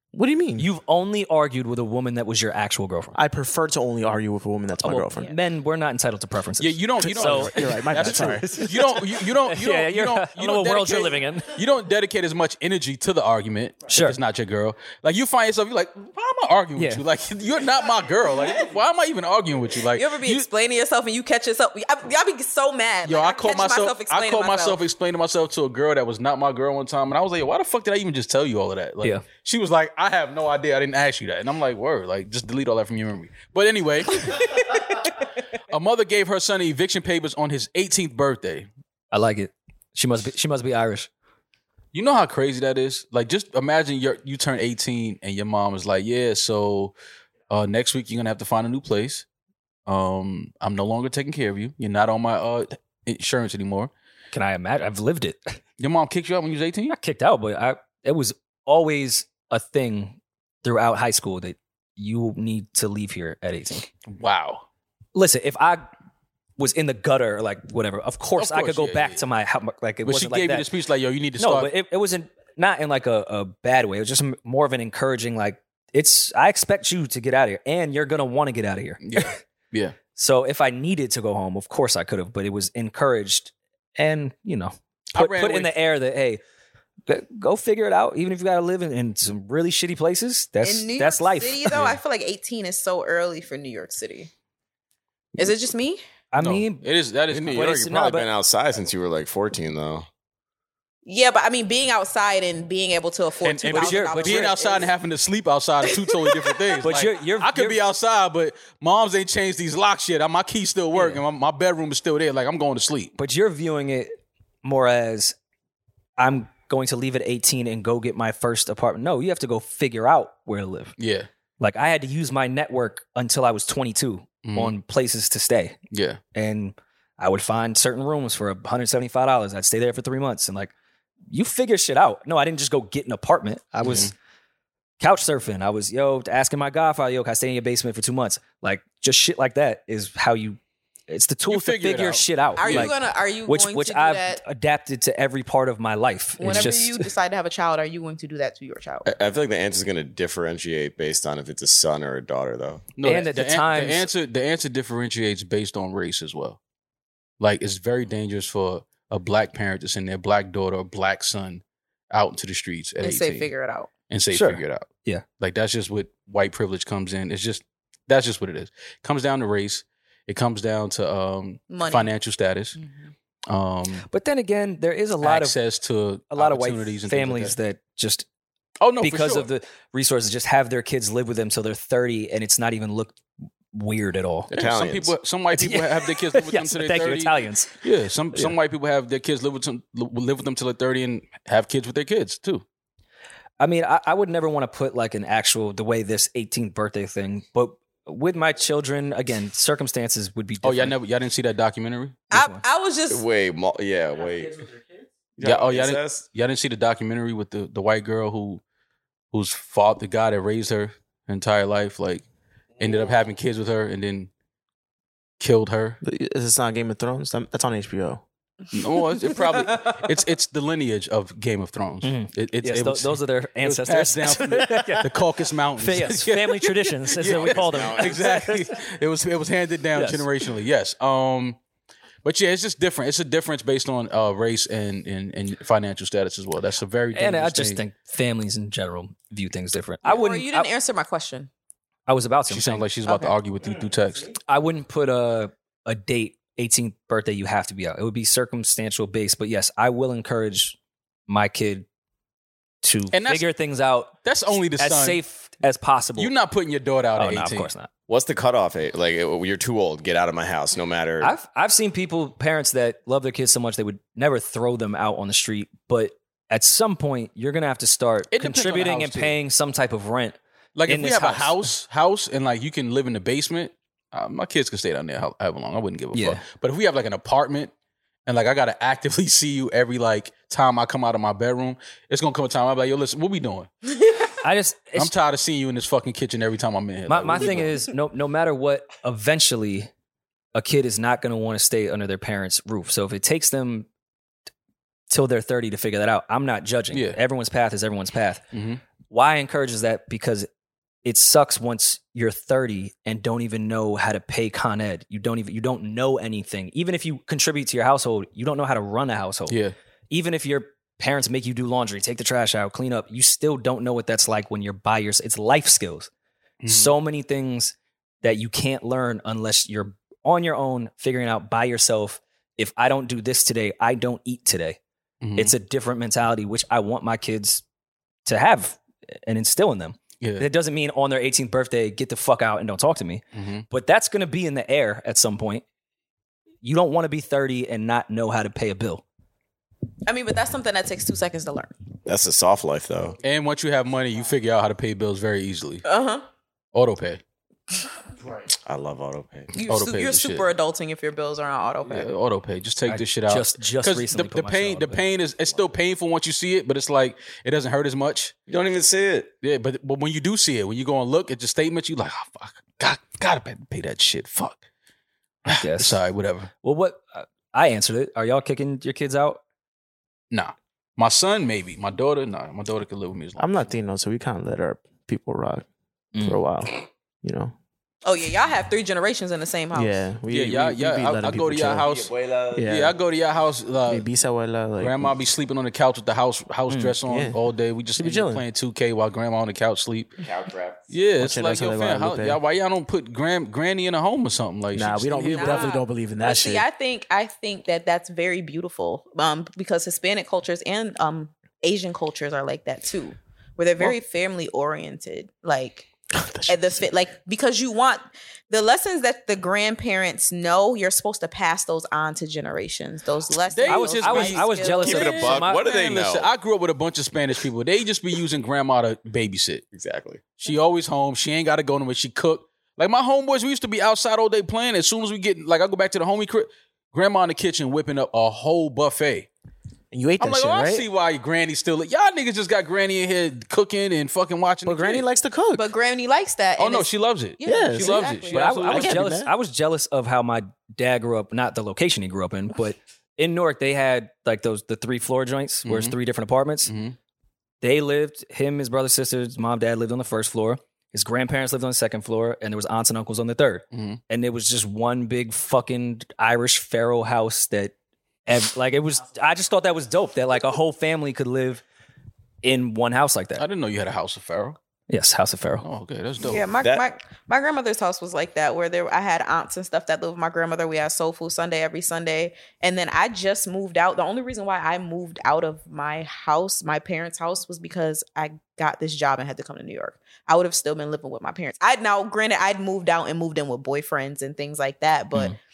What do you mean? you've only argued with a woman that was your actual girlfriend Mm. I prefer to only argue with a woman that's my Well, girlfriend. men we're not entitled to preferences Oh, Yeah, you don't. You don't. So- You're right. My bad. that's Sorry. true. You don't. You, you don't. You don't. Yeah, you you're- don't. I You don't know what world you're dedicate- living in. You don't dedicate as much energy to the argument. Sure. if it's not your girl. Like you find yourself, you're like, why am I arguing Yeah. with you? Like you're not my girl. Like why am I even arguing with you? Like You ever be explaining yourself and you catch yourself? I, y'all be so mad. Yo, Like, I caught catch myself. I explaining caught myself explaining myself to a girl that was not my girl one time, and I was like, "Why the fuck did I even just tell you all of that?" Like, Yeah. she was like, "I have no idea. I didn't ask you that," and I'm like, "Word, like just delete all that from your memory." But anyway, a mother gave her son eviction papers on his 18th birthday. I like it she must be she must be Irish You know how crazy that is? Like, just imagine you you turn 18 and your mom is like, yeah, so uh, next week you're gonna have to find a new place. Um, I'm no longer taking care of you. You're not on my uh, insurance anymore. can I imagine I've lived it Your mom kicked you out when you was 18. not kicked out, but I it was always a thing throughout high school that you need to leave here at 18. Wow. Listen, if I was in the gutter, or like whatever, of course, Of I could course, go yeah, back yeah. to my house. Like it But she wasn't gave like you that. the speech like, yo, you need to no, start. but it, it wasn't not in like a, a bad way. It was just more of an encouraging. Like it's I expect you to get out of here, and you're gonna want to get out of here. yeah. Yeah. So if I needed to go home, of course I could have, but it was encouraged, and you know, I put, ran put in away- the air that hey, go- go figure it out. Even if you got to live in, in some really shitty places, that's in New that's York life. City though, I feel like 18 is so early for New York City. Is it just me? I No, mean, it is that is In New but York, it's- it's you've not, probably but- been outside since you were like 14, though. Yeah, but I mean, being outside and being able to afford And, two and but thousand you're- dollars but being you're- outside and having to sleep outside are two totally different things. But Like, you're- you're- I could you're- be outside, but moms ain't changed these locks yet. My keys still work, and my, my bedroom is still there. Like I'm going to sleep. but you're viewing it more as I'm going to leave at 18 and go get my first apartment. No, you have to go figure out where to live. Yeah, Like I had to use my network until I was 22 Mhm. on places to stay, yeah. and I would find certain rooms for 175 dollars. I'd stay there for three months, and like you figure shit out. No, I didn't just go get an apartment. I was couch surfing. I was yo asking my godfather, yo, can I stay in your basement for two months? Like just shit like that is how you. It's the tool to figure figure it out. shit out. Are you Like, gonna? Are you which going which to do I've that? adapted to every part of my life. Whenever it's just you decide to have a child, are you going to do that to your child? I- I feel like the answer is going to differentiate based on if it's a son or a daughter, though. No, And at the an- times- the answer the answer differentiates based on race as well. Like it's very dangerous for a black parent to send their black daughter or black son out into the streets at And 18 say, figure it out. and say Sure. figure it out. Yeah. Like that's just what white privilege comes in. It's just that's just what it is. comes down to race. It comes down to um Money. Mm-hmm. financial status. um, But then again, there is a lot of access to a lot of white opportunities and things like families that. that just Oh no, for because sure. of the resources just have their kids live with them till they're 30 and it's not even looked weird at all. Yeah, Italians. Some people, some white people have their kids live with Yes, them to their thank you, thirty. Italians. Yeah, some some white people have their kids live with them, live with them till they're thirty and have kids with their kids too. I mean, I, I would never want to put like an actual the way this 18th birthday thing, but with my children, again, circumstances would be Oh different. y'all never y'all didn't see that documentary? I, I was just Way, mo- yeah, way. Yeah, oh, yeah, I didn't- Incest? Y'all didn't see the documentary with the the white girl who whose fault the guy that raised her her entire life like ended Mm-hmm. up having kids with her and then killed her. Is this not Game of Thrones? That- That's on HBO. No, it, it probably it's it's the lineage of Game of Thrones. Mhm. It, it's yes, it tho- was- those are their it was passed ancestors. down from the, the Caucasus Mountains. Fa- yes, family traditions is Yeah. what we call them. exactly. It was it was handed down Yes. generationally. Yes. Um, but yeah, it's just different. It's a difference based on uh, race and, and and financial status as well. That's a very And I dangerous just thing. think families in general view things different. I I wouldn't. e- wouldn't. you e- didn't I, answer my question. I was about to. she I'm sounds like she's about to Okay. argue with you through text. I wouldn't put a a date 18th birthday you have to be out. It would be circumstantial based, but yes, I will encourage my kid to And that's- figure things out That's only the as son. safe as possible. You're not putting your daughter out oh, at 18. no, of course not. What's the cutoff? Age? Like, you're too old. Get out of my house. No matter. I've I've seen people parents that love their kids so much they would never throw them out on the street, but at some point you're going to have to start It depends on the contributing house, and too. paying some type of rent. Like in if we this have a house, house, and like you can live in the basement, uh, my kids can stay down there how- however long. I wouldn't give a Yeah. fuck. But if we have like an apartment, and like I gotta actively see you every like time I come out of my bedroom, it's gonna come a time I'm like, yo, listen, what we doing? I just it's I'm tired of seeing you in this fucking kitchen every time I'm in here. My, Like, my what we thing doing? is no no matter what, eventually a kid is not going to want to stay under their parents' roof. So if it takes them t- till they're 30 to figure that out, I'm not judging. Yeah. Everyone's path is everyone's path. Mhm. Why I encourage is that because it sucks once you're 30 and don't even know how to pay Con Ed. You don't even you don't know anything. Even if you contribute to your household, you don't know how to run a household. yeah. Even if your parents make you do laundry, take the trash out, clean up, you still don't know what that's like when you're by yourself. It's life skills Mm-hmm. Mm-hmm. so many things that you can't learn unless you're on your own figuring out by yourself if i don't do this today i don't eat today Mm-hmm. Mhm. it's a different mentality which i want my kids to have and instill in them yeah. that doesn't mean on their 18th birthday get the fuck out and don't talk to me Mm-hmm. Mhm. but that's going to be in the air at some point you don't want to be 30 and not know how to pay a bill I mean, but that's something that takes two seconds to learn. That's a soft life, though. And once you have money, you figure out how to pay bills very easily. Uh huh. Auto pay. I love auto pay. You, Auto su- pay you're is the super adulting if your bills are on auto pay. auto pay. Just take I this shit out. just- just 'Cause recently the, the put myself pain, on the it. pain is it's still painful once you see it, but it's like it doesn't hurt as much. You don't even see it. Yeah, but but when you do see it, when you go and look at your statements, you like, oh fuck, God, gotta pay, pay that shit. Fuck. guess. Sorry, whatever. well what uh, i answered it are y'all kicking your kids out Nah. My son, maybe. My daughter, nah. My daughter could live with me as long. I'm Latino, so we kind of let our people rock Mm. for a while. You know? Oh yeah, y'all have three generations in the same house. Yeah. We, yeah, yeah, yeah. be I, letting I go to people your chill. house. Yeah, Yeah. I go to your house. Uh, Hey, Bisa Abuela, like, Hmm, grandma be sleeping on the couch with the house house Mm, dress on yeah. all day. We just She be in there chilling. playing 2K while grandma on the couch sleep. Couch rap. Yeah, it's Watching like Elsa yo, de fam, how, Guadalupe. y'all, why y'all don't put grand, granny in a home or something like? "Ah." Nah, she's we don't. We here. Nah. definitely don't believe in that But shit. see, I think I think that that's very beautiful um, because Hispanic cultures and um, Asian cultures are like that too, where they're very family oriented. Like at the fit, like because you want the lessons that the grandparents know, you're supposed to pass those on to generations. Those lessons. I was those just- I was- life I was skills. jealous Keep of it a So buck. my- what do they Man, know? listen, I grew up with a bunch of Spanish people. They just be using grandma to babysit. exactly. She always home. She ain't got to go nowhere. She cook. Like my homeboys, we used to be outside all day playing. As soon as we get, like, I go back to the homie crib. Grandma in the kitchen whipping up a whole buffet. And you ate I'm like, that shit, oh, right? I see why granny still. Y'all niggas just got granny in here cooking and fucking watching. but the Granny kids. likes to cook. But Granny likes that. Oh and no, it's- she loves it. Yeah, she see, loves exactly. it. She But I, absolutely I was loves it. can't be jealous. mad. I was jealous of how my dad grew up. Not the location he grew up in, but in Newark they had like those the three floor joints, where it's Mhm. three different apartments. Mhm. They lived. Him, his brother, sisters, mom, dad lived on the first floor. His grandparents lived on the second floor, and there was aunts and uncles on the 3rd Mhm. And it was just one big fucking Irish feral house that, ev- like, it was. I just thought that was dope that like a whole family could live in one house like I that. didn't know you had a house of Pharaoh. Yes, House of Pharaoh. Oh, okay, that's dope. Yeah, my, That- my my grandmother's house was like that, where there I had aunts and stuff that lived with my grandmother. We had soul food Sunday every Sunday, and then I just moved out. The only reason why I moved out of my house, my parents' house, was because I got this job and had to come to New York. I would have still been living with my parents. I now, granted, I'd moved out and moved in with boyfriends and things like that, but. Mhm.